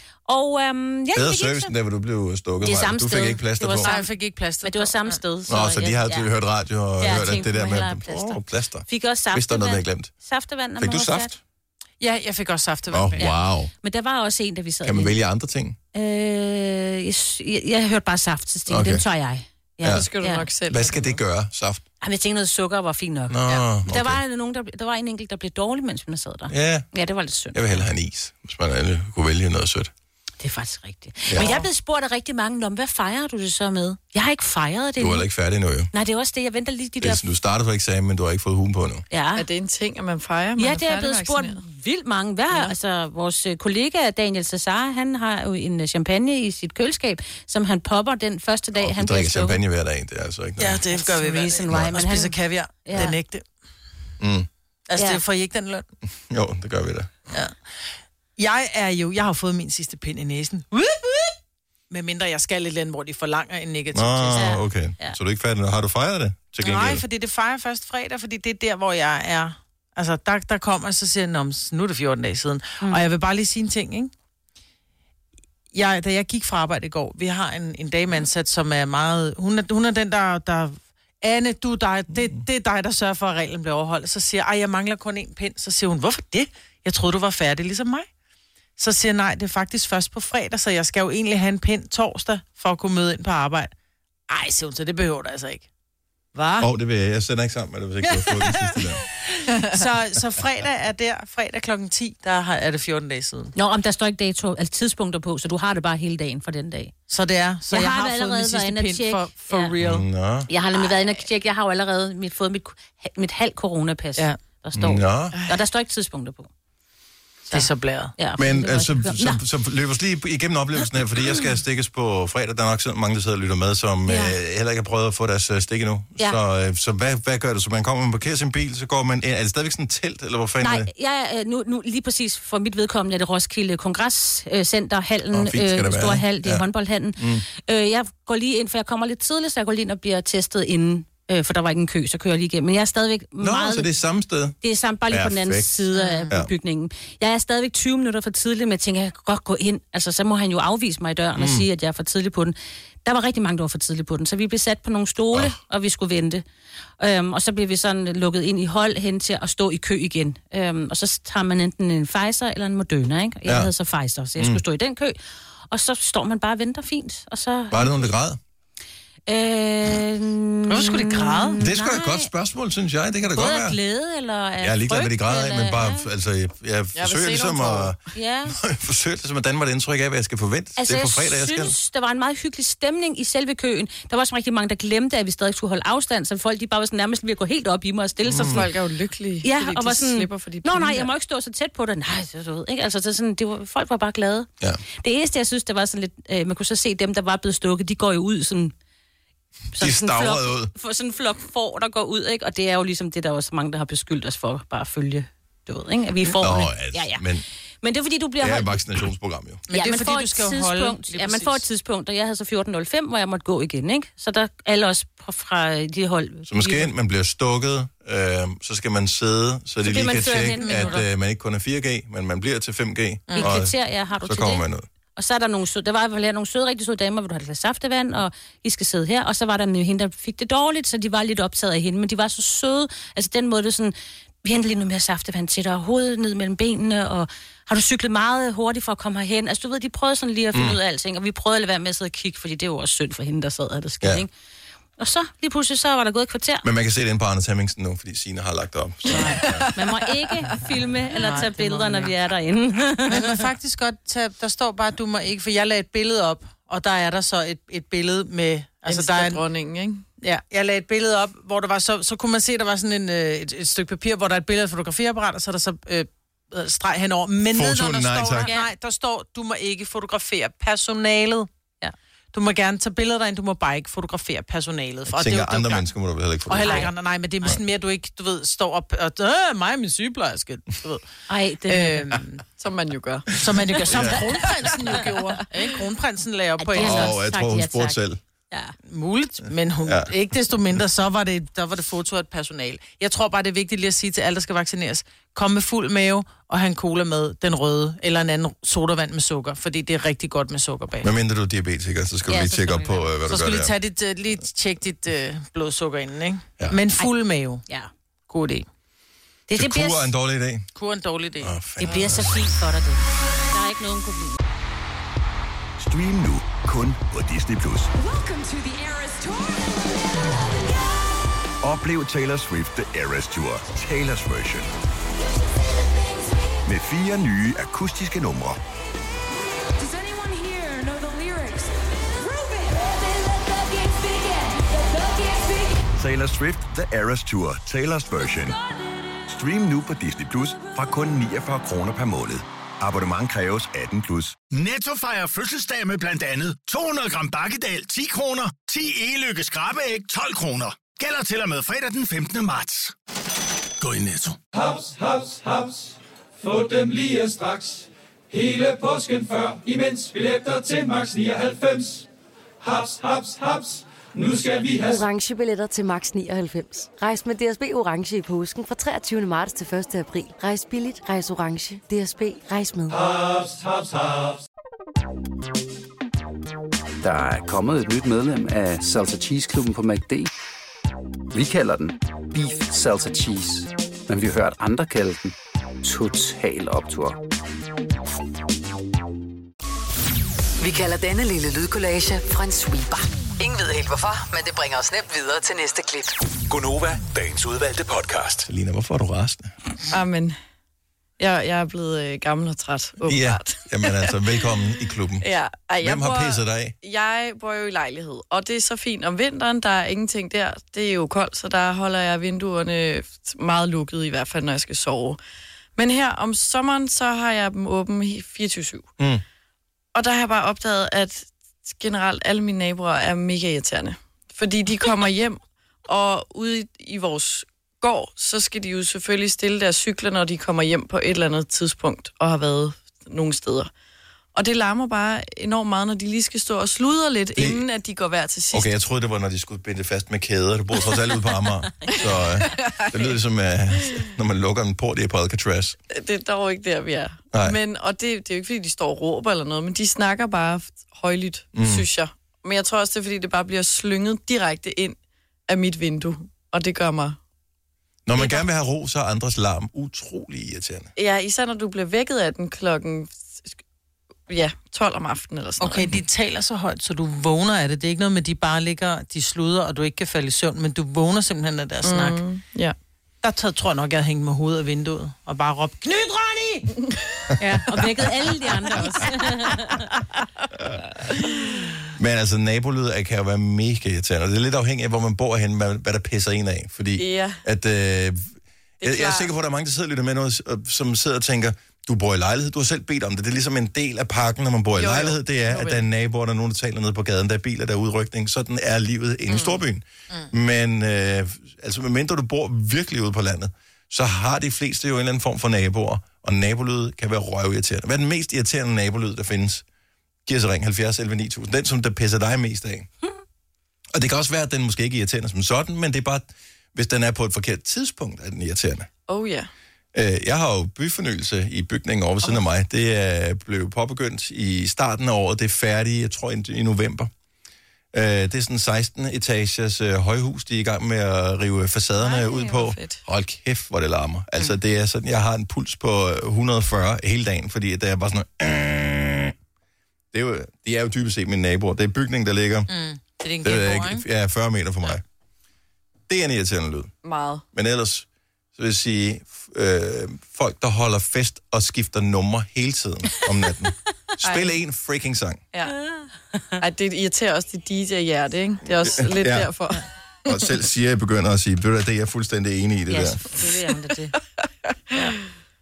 Og øhm, ja, bedre det gik service så- end der, hvor du blev stukket. Det er Maja. samme du fik sted. ikke plaster Det på. var Nej, jeg fik ikke plads. Men det var samme sted. Så, Nå, så de jeg- har tydeligt hørt radio og Ja, jeg hørt, at tænkte, det der man hellere have med plaster. åh, plaster. Fik også saftevand. Hvis der er noget, vi har glemt. Saftevand. når Fik man du var saft? sat. Ja, jeg fik også saft. Åh, Oh, ja. wow. Men der var også en, der vi sad Kan man i. vælge andre ting? Øh, jeg, sy- jeg, jeg hørte bare saft, så tænkte, Okay. okay. den tager jeg. Ja. Ja. ja. Så skal du nok selv. Hvad skal det gøre, saft? Jamen, jeg tænkte, noget sukker var fint nok. Nå, Mm, okay. Okay. Der, var nogen, der, der var en enkelt, der blev dårlig, mens man sad der. Ja, Ja, ja det var lidt synd. jeg vil hellere have en is, hvis man alle kunne vælge noget sødt. Det er faktisk rigtigt. Ja. Men jeg er blevet spurgt af rigtig mange, "Nå, men hvad fejrer du det så med? Jeg har ikke fejret det Du er endnu. heller ikke færdig endnu, jo. Nej, det er også det. Jeg venter lige de Det er, der... sådan, Altså, du startede på eksamen, men du har ikke fået hugen på endnu. Ja. Er det en ting, at man fejrer? Man Ja, det er jeg blevet spurgt færdigvaccineret? vildt mange. Hvad, ja. altså, vores øh, kollega Daniel Cesar, han har jo en øh, champagne i sit køleskab, som han popper den første dag, han Du bliver drikker stukket. champagne hver dag, det er altså ikke noget. Ja, det gør vi hver reason dag. why, Og men spiser han- kaviar. Ja. Den ægte. Mm. Altså, Ja. det får I ikke den løn. Jo, det gør vi da. Jeg er jo, jeg har fået min sidste pind i næsen. Wup, wup. Medmindre jeg skal et eller andet, hvor de forlanger en negativ test. Nå, okay. Så du er ikke færdig nu. Har du fejret det til gengæld? Nej, fordi det fejrer først fredag, fordi det er der, hvor jeg er. Altså, der, der kommer, så siger jeg, "Nå, men nu er det 14 dage siden. Mm. Og jeg vil bare lige sige en ting, ikke? Jeg, da jeg gik fra arbejde i går, vi har en, en dameansat, som er meget... Hun er, hun er den, der, der... Anne, du er dig, det, det er dig, der sørger for, at reglen bliver overholdt. Så siger jeg, "Ej, jeg mangler kun én pind. Så siger hun, hvorfor det? Jeg troede, du var færdig ligesom mig. Så siger jeg, nej, det er faktisk først på fredag, så jeg skal jo egentlig have en pind torsdag for at kunne møde ind på arbejde. Ej, siger hun, så det behøver du altså ikke. Hvad? Åh, oh, det vil jeg. Jeg sender ikke sammen med det, hvis ikke du har fået den sidste der. så, så fredag er der, fredag klokken 10, der har- er det 14 dage siden. Nå, om der står ikke dato, altså tidspunkter på, så du har det bare hele dagen for den dag. Så det er, så jeg, jeg har, har fået min sidste inde og pind tjekke. for, for Ja. ja. real. Nå. Jeg har nemlig været inde og tjekke. Jeg har jo allerede mit, fået mit, mit halv coronapas, ja. Ja. der står. Nå. Og der står ikke tidspunkter på. Det er så blæret. Ja, Men det var altså, ikke- Nå. så, så, så løb os lige igennem oplevelsen her, fordi jeg skal stikkes på fredag. Der er nok sådan mange, der sidder og lytter med, som ja. øh, heller ikke har prøvet at få deres øh, stik endnu. Ja. Så, øh, så hvad, hvad gør du? Så man kommer, man parkerer sin bil, så går man ind. Er det stadigvæk sådan et telt, eller hvor fanden er Nej, det? jeg, er, øh, nu, nu lige præcis for mit vedkommende er det Roskilde Kongresscenter, hallen, Åh, oh, fint skal det være, store ikke? hal, det er Ja. ja. håndboldhallen. Mm. Øh, jeg går lige ind, for jeg kommer lidt tidligt, så jeg går lige ind og bliver testet inden, øh, for der var ikke en kø, så kører jeg lige igennem. Men jeg er stadigvæk Nå, meget... så det er samme sted. Det er samt bare lige på den anden Perfekt. side af Ja. ja. bygningen. Jeg er stadigvæk 20 minutter for tidlig, men jeg tænker, jeg kan godt gå ind. Altså, så må han jo afvise mig i døren mm. og sige, at jeg er for tidlig på den. Der var rigtig mange, der var for tidlig på den, så vi blev sat på nogle stole, oh. og vi skulle vente. Øhm, og så blev vi sådan lukket ind i hold hen til at stå i kø igen. Øhm, og så tager man enten en Pfizer eller en Moderna, ikke? Jeg Ja. Mm. ja. havde så Pfizer, så jeg skulle stå i den kø. Og så står man bare og venter fint, og så... Var det nogen, der græd? Mm, Øh, Hvorfor skulle de græde? Det er sgu da et godt spørgsmål, synes jeg. Det kan da godt både af være. glæde, eller af Jeg er ligeglad med, de frygt, græder af, eller- men bare, altså, jeg, jeg forsøger se ligesom nogle at... Ja. ja. Jeg forsøger ligesom at danne mig et indtryk af, hvad jeg skal forvente. Altså, Altså, det er på fredag, jeg jeg skal. synes, der var en meget hyggelig stemning i selve køen. Der var også rigtig mange, der glemte, at vi stadig skulle holde afstand, så folk de bare var sådan nærmest ved at gå helt op i mig og stille sig. sådan. Folk er jo lykkelige, Ja, fordi og de var sådan, slipper for de Nå pinde nej, der." jeg må ikke stå så tæt på dig. Nej, så du ved, ikke? Altså, så sådan, det var, folk var bare glade. Ja. Det eneste, jeg synes, der var sådan lidt... Øh, man kunne så se dem, der var blevet stukket, de går jo ud sådan... De sådan en flok- stavrede ud. For sådan en flok får, der går ud, ikke? Og det er jo ligesom det, der var så mange, der har beskyldt os for bare at følge, du ved, ikke? At vi får Nå, altså, ja, ja. men Men det er fordi, du bliver det er holdt et vaccinationsprogram jo. Men det er man fordi, får du et skal jo tidspunkt- holde- lige Ja, man præcis. får et tidspunkt, og jeg havde så 14.05, hvor jeg måtte gå igen, ikke? Så der alle os fra- fra de hold... Så man skal ind, man bliver stukket, øh, så skal man sidde, så de bliver lige man kan ført tjekke, hen at minutter. øh, man ikke kun er 4G, men man bliver til 5G, I og kriterier har du så til kommer det. man ud. Og så er der nogle søde, der var i hvert fald nogle søde, rigtig søde damer, hvor du har et glas saftevand, og I skal sidde her. Og så var der med hende, der fik det dårligt, så de var lidt optaget af hende, men de var så søde. Altså den måde, det sådan, vi henter lige noget mere saftevand til dig, og hovedet ned mellem benene, og har du cyklet meget hurtigt for at komme herhen? Altså du ved, de prøvede sådan lige at finde mm. ud af alting, og vi prøvede at lade være med at sidde og kigge, fordi det var også synd for hende, der sad og havde det skidt, Ja. ja. ikke? Og så lige pludselig, så var der gået et kvarter, Men man kan se det inde på Anders Hemmingsen nu, fordi Sina har lagt det op. Så, Man må ikke filme eller tage billeder, når vi er derinde. Man kan faktisk godt tage, der står bare, du må ikke, for jeg lagde et billede op, og der er der så et, et billede med, altså der er en, dronningen, ikke? ja, jeg lagde et billede op, hvor der var så, så kunne man se, der var sådan en, øh, et, et stykke papir, hvor der er et billede af et fotografiapparat, og så er der så øh, øh, streg henover. Men Foto, nedenunder nej, står tak. der, nej, der står, du må ikke fotografere personalet. Ja. Du må gerne tage billeder derind, du må bare ikke fotografere personalet. For, jeg og det er tænker, jo dumt andre nok. mennesker må du vel heller ikke få Og heller ikke andre, nej, men det er sådan mere, du ikke, du ved, står op og, øh, mig og min sygeplejerske, du ved. Ej, det er Øhm, Som man jo gør. som man jo gør, som kronprinsen jo gjorde. Ikke? Kronprinsen lagde op på det en er så- Og jeg Tak, tror, hun ja, spurgte tak. selv. ja. muligt, men hun, Ja. ja. ikke desto mindre, så var det, der var det foto af et personal. Jeg tror bare, det er vigtigt lige at sige til alle, der skal vaccineres, kom med fuld mave og have en cola med den røde, eller en anden sodavand med sukker, fordi det er rigtig godt med sukker bag. Men mindre du er diabetiker, så skal du Ja, lige så tjekke op skal på, man øh, Så hvad du skal gør du lige, der. tage dit, øh, lige tjekke dit øh, blodsukker inden, ikke? Ja. Ja. Men fuld mave. ja. God idé. Det, det, Kur er en bliver, dårlig idé. Kur er en dårlig idé. Åh, det fanden. bliver så fint for dig, det. Der er ikke nogen problem. Stream nu kun på Disney+. Plus. Oplev Taylor Swift The Eras Tour, Taylor's version. Med fire nye akustiske numre. Does anyone here Mm. know the lyrics? Prove it! Let the game begin. Let the game begin. Taylor Swift The Eras Tour, Taylor's version. Stream nu på Disney Plus fra kun 49 kroner per måned. Abonnement kræves 18 plus. Netto fejrer fødselsdag med blandt andet 200 gram bakkedal 10 kroner, 10 e-lykke skrabeæg 12 kroner. Gælder til og med fredag den 15. marts. Gå i Netto. Haps, haps, haps. Få dem lige straks. Hele påsken før, imens billetter til max 99. Haps, haps, haps. Nu skal vi have orange billetter til max 99. Rejs med DSB orange i påsken fra 23. marts til 1. april. Rejs billigt, rejs orange. DSB rejs med. Ah, haps, haps, haps. Der er kommet et nyt medlem af Salsa Cheese Klubben på MACD. Vi kalder den Beef Salsa Cheese, men vi har hørt andre kalde den Total Optor. Vi kalder denne lille lydkollage en sweeper. Ingen ved helt hvorfor, men det bringer os nemt videre til næste klip. Gunova, dagens udvalgte podcast. Selina, hvorfor er du rasende? Amen. Jeg, jeg er blevet øh, gammel og træt. Ja, jamen altså, velkommen i klubben. Ja, ej, Hvem har pisset dig af? Jeg bor jo i lejlighed, og det er så fint om vinteren. Der er ingenting der. Det er jo koldt, så der holder jeg vinduerne meget lukkede, i hvert fald når jeg skal sove. Men her om sommeren, så har jeg dem åbne he- 24-7. Mm. Og der har jeg bare opdaget, at generelt alle mine naboer er mega irriterende. Fordi de kommer hjem, og ude i- i vores gård, så skal de jo selvfølgelig stille deres cykler, når de kommer hjem på et eller andet tidspunkt og har været nogle steder. Og det larmer bare enormt meget, når de lige skal stå og sludre lidt, det... inden at de går hver til sidst. Okay, jeg troede, det var, når de skulle binde det fast med kæder. Du bor trods alt ude på Amager. Så øh, det lyder som, øh, når man lukker en port i på Alcatraz. Øh, Det er dog ikke der, vi er. Nej. Men, og det, det er jo ikke, fordi de står og råber eller noget, men de snakker bare højlydt, Mm. mm. synes jeg. Men jeg tror også, det er, fordi det bare bliver slynget direkte ind af mit vindue. Og det gør mig... Når man gerne vil have ro, så er andres larm utrolig irriterende. Ja, især når du bliver vækket af den klokken ja, 12 om aftenen eller sådan Okay, de taler så højt, så du vågner af det. Det er ikke noget med, at de bare ligger, de sluder, og du ikke kan falde i søvn, men du vågner simpelthen af deres Mm, mm, snak. Ja. Der tager, tror jeg nok, jeg hængte med hovedet af vinduet og bare råbte, knyt Ronny! ja, og vækkede alle de andre også. Men altså, nabolyd er- kan jo være mega irriterende. Og Det er lidt afhængigt af, hvor man bor hen, hvad, hvad der pisser en af. Fordi Ja. at, øh, jeg, jeg er sikker på, at der er mange, der sidder og lytter med noget, og- som sidder og tænker, du bor i lejlighed, du har selv bedt om det. Det er ligesom en del af pakken, når man bor i Jo, jo. lejlighed, det er, at der er naboer, der er nogen, der taler ned på gaden, der er biler, der er udrykning. Sådan er livet inde i storbyen. Mm. Men øh, altså, medmindre du bor virkelig ude på landet, så har de fleste jo en eller anden form for naboer, og nabolyd kan være røvirriterende. Hvad er den mest irriterende nabolyd, der findes? Giv os et ring 70 11 9000. Den, som der pisser dig mest af. Og det kan også være, at den måske ikke er irriterende som sådan, men det er bare, hvis den er på et forkert tidspunkt, er den irriterende. Oh ja. Øh, Jeg har jo byfornyelse i bygningen over ved siden af mig. Det er blev påbegyndt i starten af året. Det er færdigt, jeg tror, i- i november. Øh, Det er sådan 16 etagers øh, højhus, de er i gang med at rive facaderne ud på. Hold kæft, hvor det larmer. Altså, det er sådan, jeg har en puls på øh, 140 hele dagen, fordi det er bare sådan noget... Det er jo, de er jo dybest set mine naboer. Det er bygningen, der ligger Mm, det er din det ved jeg genbo, ikke. ikke? Ja, 40 meter fra mig. Det er en irriterende lyd. Meget. Men ellers, så vil jeg sige, f- øh, folk, der holder fest og skifter numre hele tiden om natten. Spil Ej. en freaking sang. Ja. Ej, det irriterer også dit DJ-hjerte, ikke? Det er også Ja. lidt Ja. derfor. Og selv siger jeg begynder at sige, ved du hvad, det er jeg fuldstændig enig i det der. selvfølgelig er det det.